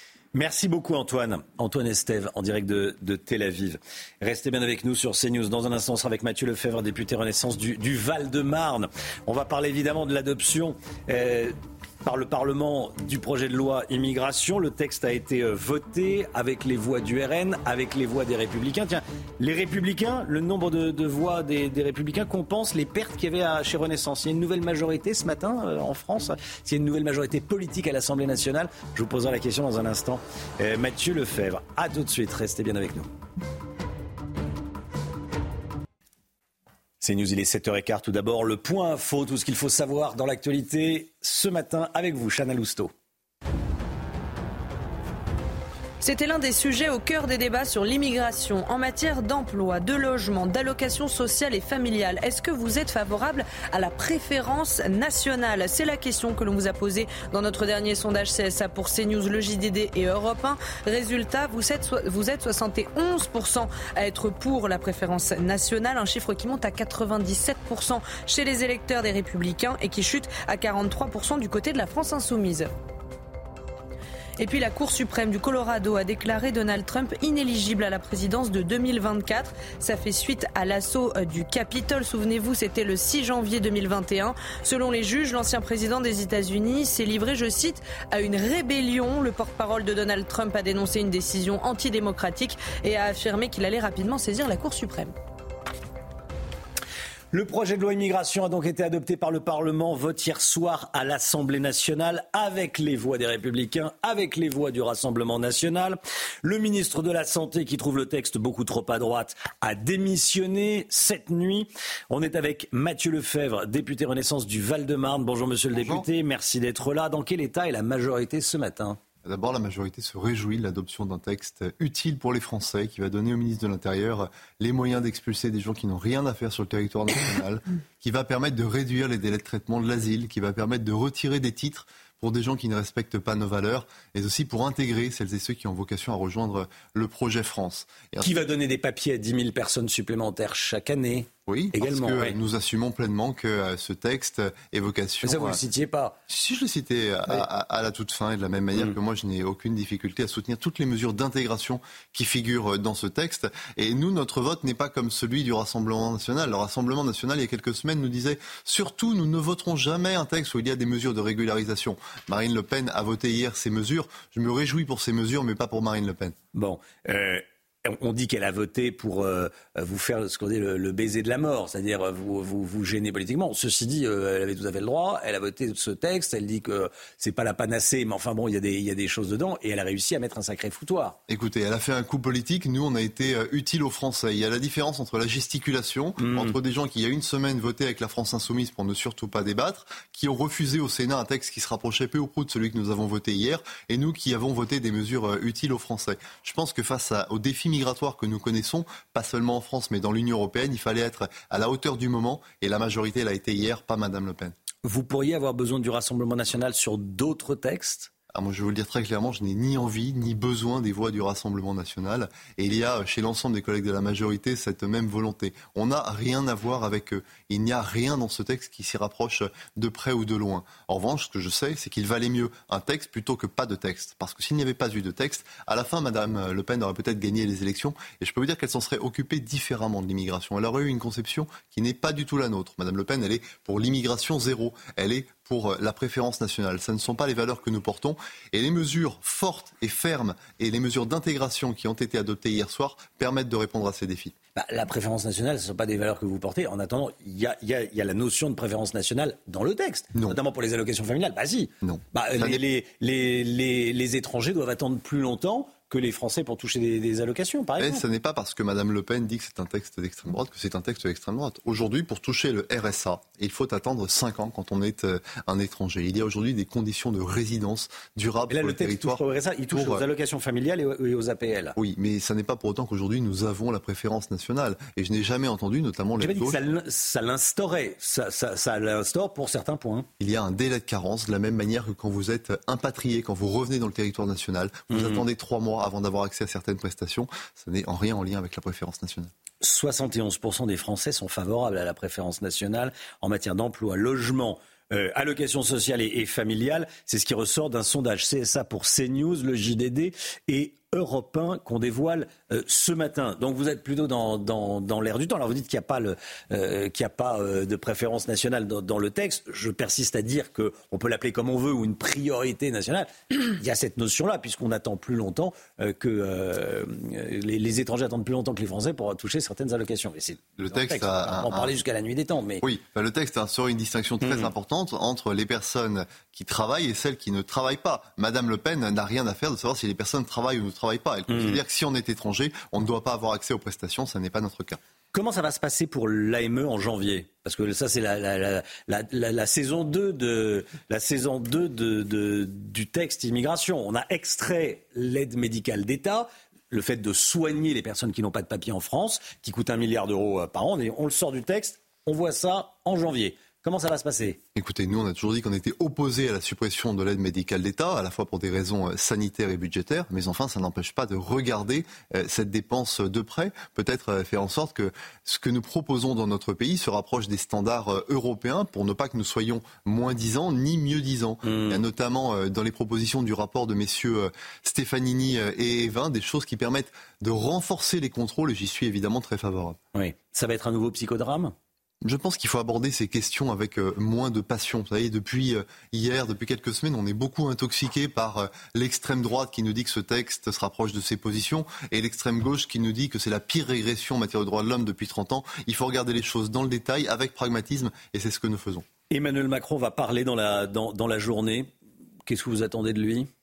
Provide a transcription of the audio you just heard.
Merci beaucoup Antoine. Antoine Estève en direct de, Tel Aviv. Restez bien avec nous sur CNews. Dans un instant, on sera avec Mathieu Lefebvre, député Renaissance du, Val-de-Marne. On va parler évidemment de l'adoption. Euh, par le Parlement du projet de loi immigration. Le texte a été euh, voté avec les voix du RN, avec les voix des Républicains. Tiens, les Républicains, le nombre de, voix des, Républicains compense les pertes qu'il y avait chez Renaissance. Il y a une nouvelle majorité ce matin euh, en France. S'il y a une nouvelle majorité politique à l'Assemblée nationale, je vous poserai la question dans un instant. Euh, Mathieu Lefebvre, à tout de suite. Restez bien avec nous. C'est News, il est 7h15. Tout d'abord, le point info, tout ce qu'il faut savoir dans l'actualité ce matin avec vous, Chana Lousteau. C'était l'un des sujets au cœur des débats sur l'immigration en matière d'emploi, de logement, d'allocation sociale et familiale. Est-ce que vous êtes favorable à la préférence nationale? C'est la question que l'on vous a posée dans notre dernier sondage CSA pour CNews, le JDD et Europe 1. Résultat, vous êtes, vous êtes 71% à être pour la préférence nationale, un chiffre qui monte à 97% chez les électeurs des Républicains et qui chute à 43% du côté de la France insoumise. Et puis la Cour suprême du Colorado a déclaré Donald Trump inéligible à la présidence de 2024. Ça fait suite à l'assaut euh, du Capitole. Souvenez-vous, c'était le 6 janvier 2021. Selon les juges, l'ancien président des États-Unis s'est livré, je cite, à une rébellion. Le porte-parole de Donald Trump a dénoncé une décision antidémocratique et a affirmé qu'il allait rapidement saisir la Cour suprême. Le projet de loi immigration a donc été adopté par le Parlement, vote hier soir à l'Assemblée nationale avec les voix des Républicains, avec les voix du Rassemblement national. Le ministre de la Santé, qui trouve le texte beaucoup trop à droite, a démissionné cette nuit. On est avec Mathieu Lefebvre, député Renaissance du Val-de-Marne. Bonjour monsieur le député, merci d'être là. Dans quel état est la majorité ce matin? D'abord, la majorité se réjouit de l'adoption d'un texte utile pour les Français qui va donner au ministre de l'Intérieur les moyens d'expulser des gens qui n'ont rien à faire sur le territoire national, qui va permettre de réduire les délais de traitement de l'asile, qui va permettre de retirer des titres pour des gens qui ne respectent pas nos valeurs, et aussi pour intégrer celles et ceux qui ont vocation à rejoindre le projet France. qui va donner des papiers à 10 000 personnes supplémentaires chaque année oui, également. Parce que nous assumons pleinement que euh, ce texte est vocation. Mais ça, vous ne le citiez pas Si, je le citais à, la toute fin, et de la même manière mm. que moi, je n'ai aucune difficulté à soutenir toutes les mesures d'intégration qui figurent dans ce texte. Et nous, notre vote n'est pas comme celui du Rassemblement national. Le Rassemblement national, il y a quelques semaines, nous disait surtout, nous ne voterons jamais un texte où il y a des mesures de régularisation. Marine Le Pen a voté hier ces mesures. Je me réjouis pour ces mesures, mais pas pour Marine Le Pen. Bon. Euh, on dit qu'elle a voté pour euh, vous faire ce qu'on dit le, baiser de la mort, c'est-à-dire euh, vous, vous, vous gêner politiquement. Ceci dit, euh, elle avait tout à fait le droit. Elle a voté ce texte. Elle dit que c'est pas la panacée, mais enfin bon, il y, a des, il y a des choses dedans, et elle a réussi à mettre un sacré foutoir. Écoutez, elle a fait un coup politique. Nous, on a été utile aux Français. Il y a la différence entre la gesticulation, hmm. entre des gens qui, il y a une semaine, votaient avec la France insoumise pour ne surtout pas débattre, qui ont refusé au Sénat un texte qui se rapprochait peu ou prou de celui que nous avons voté hier, et nous qui avons voté des mesures utiles aux Français. Je pense que face à, aux défis migratoires que nous connaissons, pas seulement en France, mais dans l'Union européenne. Il fallait être à la hauteur du moment et la majorité, elle a été hier, pas Madame Le Pen. Vous pourriez avoir besoin du Rassemblement national sur d'autres textes? Ah, moi, je vais vous le dire très clairement, je n'ai ni envie ni besoin des voix du Rassemblement national. Et il y a chez l'ensemble des collègues de la majorité cette même volonté. On n'a rien à voir avec eux. Il n'y a rien dans ce texte qui s'y rapproche de près ou de loin. En revanche, ce que je sais, c'est qu'il valait mieux un texte plutôt que pas de texte. Parce que s'il n'y avait pas eu de texte, à la fin, Madame Le Pen aurait peut-être gagné les élections. Et je peux vous dire qu'elle s'en serait occupée différemment de l'immigration. Elle aurait eu une conception qui n'est pas du tout la nôtre. Madame Le Pen, elle est pour l'immigration zéro. Elle est pour la préférence nationale. Ce ne sont pas les valeurs que nous portons. Et les mesures fortes et fermes et les mesures d'intégration qui ont été adoptées hier soir permettent de répondre à ces défis. Bah, la préférence nationale, ce ne sont pas des valeurs que vous portez. En attendant, il y a, la notion de préférence nationale dans le texte, notamment pour les allocations familiales. Bah si. Non. Bah, les, les étrangers doivent attendre plus longtemps que les Français pour toucher des, allocations, par exemple. ce n'est pas parce que Mme Le Pen dit que c'est un texte d'extrême droite que c'est un texte d'extrême droite. Aujourd'hui, pour toucher le RSA, il faut attendre 5 ans quand on est euh, un étranger. Il y a aujourd'hui des conditions de résidence durables. Et là, le, texte touche au RSA, il touche aux euh, allocations familiales et aux APL. Oui, mais ça n'est pas pour autant qu'aujourd'hui nous avons la préférence nationale. Et je n'ai jamais entendu, notamment les. Que ça l'instaurait, ça, ça l'instaure pour certains points. Il y a un délai de carence de la même manière que quand vous êtes impatrié, quand vous revenez dans le territoire national, vous mmh. attendez 3 mois avant d'avoir accès à certaines prestations. Ce n'est en rien en lien avec la préférence nationale. 71% des Français sont favorables à la préférence nationale en matière d'emploi, logement, euh, allocation sociale et, familiale. C'est ce qui ressort d'un sondage CSA pour CNews, le JDD et Europe 1 qu'on dévoile euh, ce matin. Donc vous êtes plutôt dans, dans, l'air du temps. Alors vous dites qu'il n'y a pas, le, euh, qu'il a pas euh, de préférence nationale dans, le texte. Je persiste à dire qu'on peut l'appeler comme on veut ou une priorité nationale. Il y a cette notion-là puisqu'on attend plus longtemps que les, étrangers attendent plus longtemps que les Français pour toucher certaines allocations. c'est le texte, a, on va en parler jusqu'à la nuit des temps. Mais... Oui, le texte a une distinction très mmh. importante entre les personnes qui travaillent et celles qui ne travaillent pas. Madame Le Pen n'a rien à faire de savoir si les personnes travaillent ou ne travaillent pas. Elle considère mmh. que si on est étranger, on ne doit pas avoir accès aux prestations. Ce n'est pas notre cas. Comment ça va se passer pour l'AME en janvier? Parce que ça, c'est la, saison 2, de, la saison 2 de, du texte immigration. On a extrait l'aide médicale d'État, le fait de soigner les personnes qui n'ont pas de papier en France, qui coûte un milliard d'euros par an. on le sort du texte, on voit ça en janvier. Comment ça va se passer? Écoutez, nous, on a toujours dit qu'on était opposé à la suppression de l'aide médicale d'État, à la fois pour des raisons euh, sanitaires et budgétaires, mais enfin, ça n'empêche pas de regarder euh, cette dépense de près, peut-être euh, faire en sorte que ce que nous proposons dans notre pays se rapproche des standards européens pour ne pas que nous soyons moins disants ni mieux disants. Hmm. Il y a notamment dans les propositions du rapport de messieurs Stefanini et Evin des choses qui permettent de renforcer les contrôles et j'y suis évidemment très favorable. Oui, ça va être un nouveau psychodrame? Je pense qu'il faut aborder ces questions avec euh, moins de passion. Vous savez, depuis euh, hier, depuis quelques semaines, on est beaucoup intoxiqué par euh, l'extrême droite qui nous dit que ce texte se rapproche de ses positions et l'extrême gauche qui nous dit que c'est la pire régression en matière de droits de l'homme depuis 30 ans. Il faut regarder les choses dans le détail, avec pragmatisme, et c'est ce que nous faisons. Emmanuel Macron va parler dans la, journée. Qu'est-ce que vous attendez de lui?